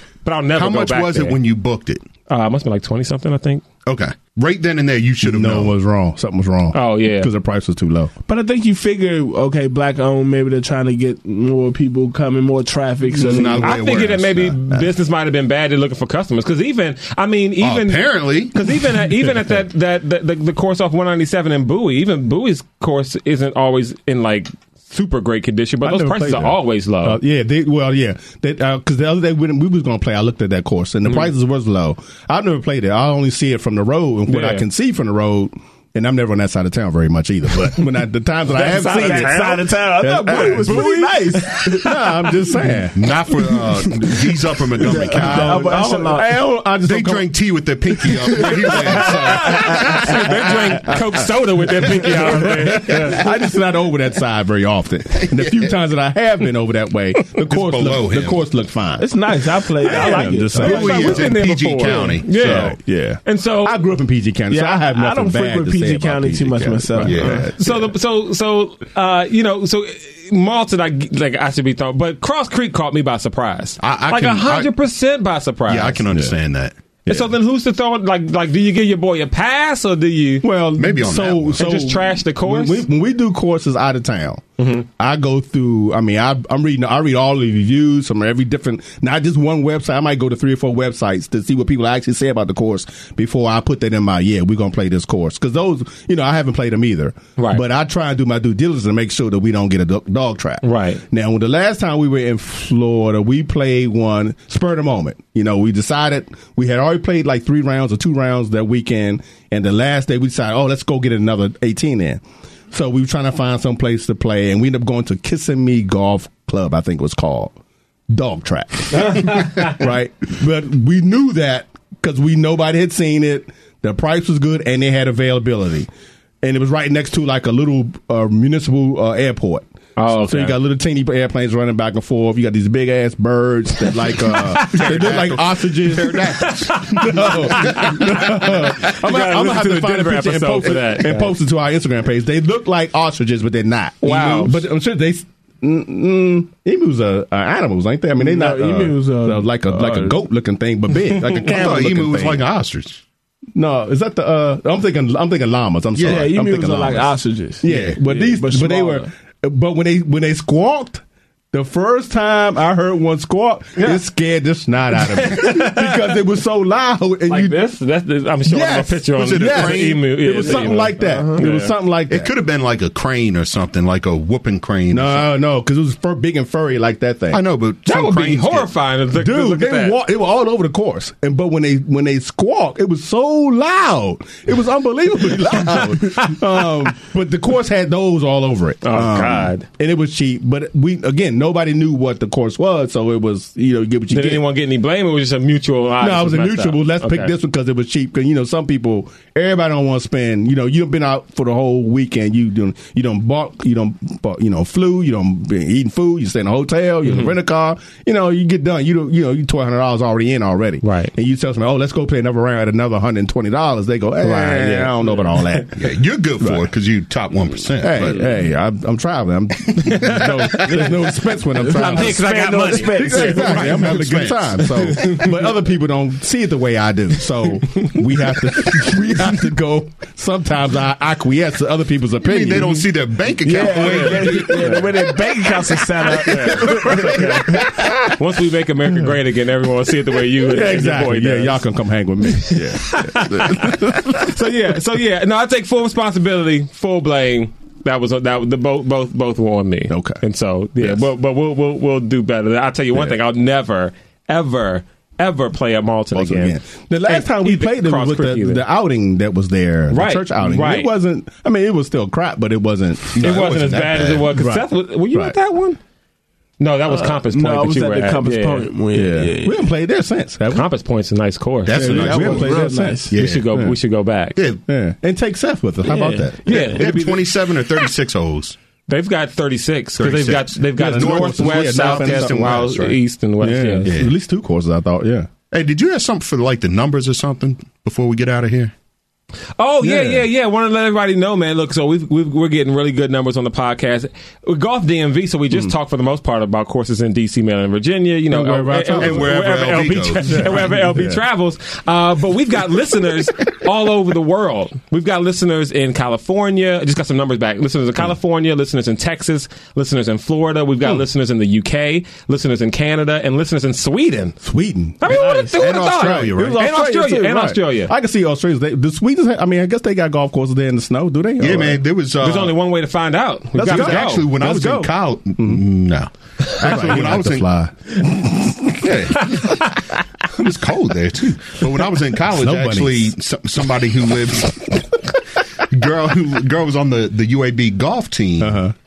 But I'll never. How much was it when you booked it? Uh, it must have been like 20 something, I think. Okay, right then and there, you should have No, known. it was wrong. Something was wrong. Oh, yeah. because the price was too low. But I think you figure, okay, black owned, maybe they're trying to get more people coming, more traffic. So they- Not- I Way figured that worse. maybe business might have been bad at looking for customers because even I mean even Oh, Apparently, Because even at, even at that that, that the, the course off 197 in Bowie, even Bowie's course isn't always in like super great condition, but I those never prices played are there. always low. Oh. Uh, yeah, they, well, yeah, because uh 'cause the other day when we was gonna play, I looked at that course and Mm-hmm. the prices was low. I've never played it. I only see it from the road, and what I Yeah. can see from the road, and I'm never on that side of town very much either. But when I, the times that I have That seen it, side of town. I thought Bowie was pretty nice. nah, I'm just saying. not for uh, these upper Montgomery The county. upper I don't- echelon. I don't- I just They don't come- drink tea with their pinky up. everywhere. they drink Coke soda with their pinky out. of there. I just not over that side very often. And the few times that I have been over that way, the course below looked, the him. course looked fine. It's nice. I played. it. I Yeah, like I'm it. just I saying. like Bowie it. is in there PG before. County. Yeah. Yeah. yeah. And so I grew up in PG County, so I have I nothing don't bad frequent to say PG about County PG too much County. myself. Yeah. So the so so uh you know so Malton I like I should be thought but Cross Creek caught me by surprise I- I like can- hundred percent by surprise Yeah, I can understand that. and so then who's to throw it? like like do you give your boy a pass or do you Well, Maybe on so, that one. so And just trash the course? Mm-hmm. When we, when we do courses out of town, I go through. I mean, I, I'm reading. I read all the reviews from every different, not just one website. I might go to three or four websites to see what people actually say about the course before I put that in my. Yeah, we're gonna play this course because those, you know, I haven't played them either. Right. But I try and do my due diligence to make sure that we don't get a do- dog trap. Right. Now, when the last time we were in Florida, we played one spur of the moment. You know, we decided we had already played like three rounds or two rounds that weekend, and the last day we decided, oh, let's go get another eighteen in. So we were trying to find some place to play, and we ended up going to Kissimmee Golf Club, I think it was called Dog Track, right? But we knew that because we nobody had seen it. The price was good, and they had availability, and it was right next to like a little uh, municipal uh, airport. Oh, So you okay. got little teeny airplanes running back and forth. You got these big ass birds that like uh, they look like ostriches. no, no. I'm, gotta gonna listen have to to the find a Denver picture and episode post, for it, that. and post it to our Instagram page. They look like ostriches, but they're not. Wow. But I'm sure they. Mm, mm, emus are, are animals, ain't they? I mean, they're No, not uh, emus are- they're like a like a are- goat looking thing, but big, like a I camel thought looking emu was thing. like an ostrich. no, is that the? Uh, I'm thinking I'm thinking llamas. I'm Yeah, sorry, I'm emus thinking are like llamas. ostriches. Yeah, but these, but, they smaller. were, but when they when they squawked, the first time I heard one squawk, it scared the snot out of me because it was so loud. And Like you, this? That's, this- I'm showing Yes. a picture on Was it a it's crane? emu. Yeah, it was it's something emu. like that. It was Yeah. something like that. It could have been like a crane or something, like a whooping crane. or something. no, no, because it was fur, big and furry like that thing. I know, but That some would be cranes get- horrifying. to look, to Dude, look at they that. wa- they were all over the course, and but when they when they squawk, it was so loud, it was unbelievably loud. um, but the course had those all over it. Oh God. And it was cheap, but we again nobody knew what the course was, so it was you know you get what you Did get. anyone get any blame? Or was it just a mutual? No, No, I was a neutral. But let's pick this one because it was cheap. Because you know, some people, everybody don't want to spend. You know, you've been out for the whole weekend. You don't, you don't bought, you don't, bought, you know, flew. You don't been eating food. You stay in a hotel. Mm-hmm. You rent a car. You know, you get done. You don't, you know, you twelve hundred dollars already in already. Right. And you tell somebody, oh, let's go play another round at another hundred and twenty dollars. They go, eh, Right, yeah. I don't know about all that. Yeah, you're good for it because you top one percent. Hey, hey, I'm, I'm traveling. I'm, there's, no, there's no expense when I'm traveling. I'm here 'cause I got money. Exactly. I'm having a good time. So, but other people don't see it the way I do. So we have to we have to go. Sometimes I acquiesce to other people's I mean, opinion. they don't see their bank account. Yeah, the way yeah, you do. yeah, the way their bank accounts are set up. Once we make America great again, everyone will see it the way you Yeah, Boy exactly. Yeah, does. y'all can come hang with me. Yeah. So yeah, so yeah. No, I take full responsibility, full blame. That was that was- the both both both were on me. Okay. and so yeah, Yes. but but we'll we'll we'll do better. I'll tell you one thing: I'll never ever ever play at Malton Also, again. yeah. The last And time we either played them was Cross with Creek the, either. the outing that was there, the Right, church outing. right. It wasn't. I mean, it was still crap, but it wasn't. it, no, wasn't, as that bad, as it was. 'cause Right. Seth, was- were you Right. at that one? No, that was Compass Point. no, I that was you at were the Compass yeah. Point. when- Yeah. yeah, yeah. we haven't played there since. Have we? Compass Point's a nice course. That's a Yeah, nice that we one. haven't was played real there nice. since. We should go. We should go back. Yeah, Yeah, and take Seth with us. How about that? Yeah, they it'd have be- 27 or 36 holes. They've got 36 because they've got 36. they've got Yeah, northwest, northwest, yeah, south, northwest east, and and west, west, right. east and west. Yeah. yes. at least two courses. I thought. Yeah, Hey, did you have something for like the numbers or something before we get out of here? Oh yeah, yeah, Yeah. yeah. Want to let everybody know, man. Look, so we've, we've, we're getting really good numbers on the podcast. With golf DMV, so we just talked for the most part about courses in DC, Maryland, Virginia. You know, And wherever I travel. Wherever LB goes. and wherever LB travels. Uh, but we've got listeners all over the world. We've got listeners in California. I just got some numbers back. Listeners in California, listeners in Texas, listeners in Florida. We've got listeners in the UK, listeners in Canada, and listeners in Sweden. Sweden. I mean, who would've- who would And have thought? Australia, right? It was And Australia, too, and right. Australia. I can see Australia. They, the Swedes, ha- I mean, I guess they got golf courses there in the snow, do they? Yeah, Or- man, there was. Uh, There's only one way to find out. We've Let's got to go. go. Actually, when I Let's was go. in college, no. Actually, Right, when I like was to in, fly. yeah, it was cold there too. But when I was in college, Snow actually, bunnies. s- somebody who lived, girl who girl was on the the UAB golf team,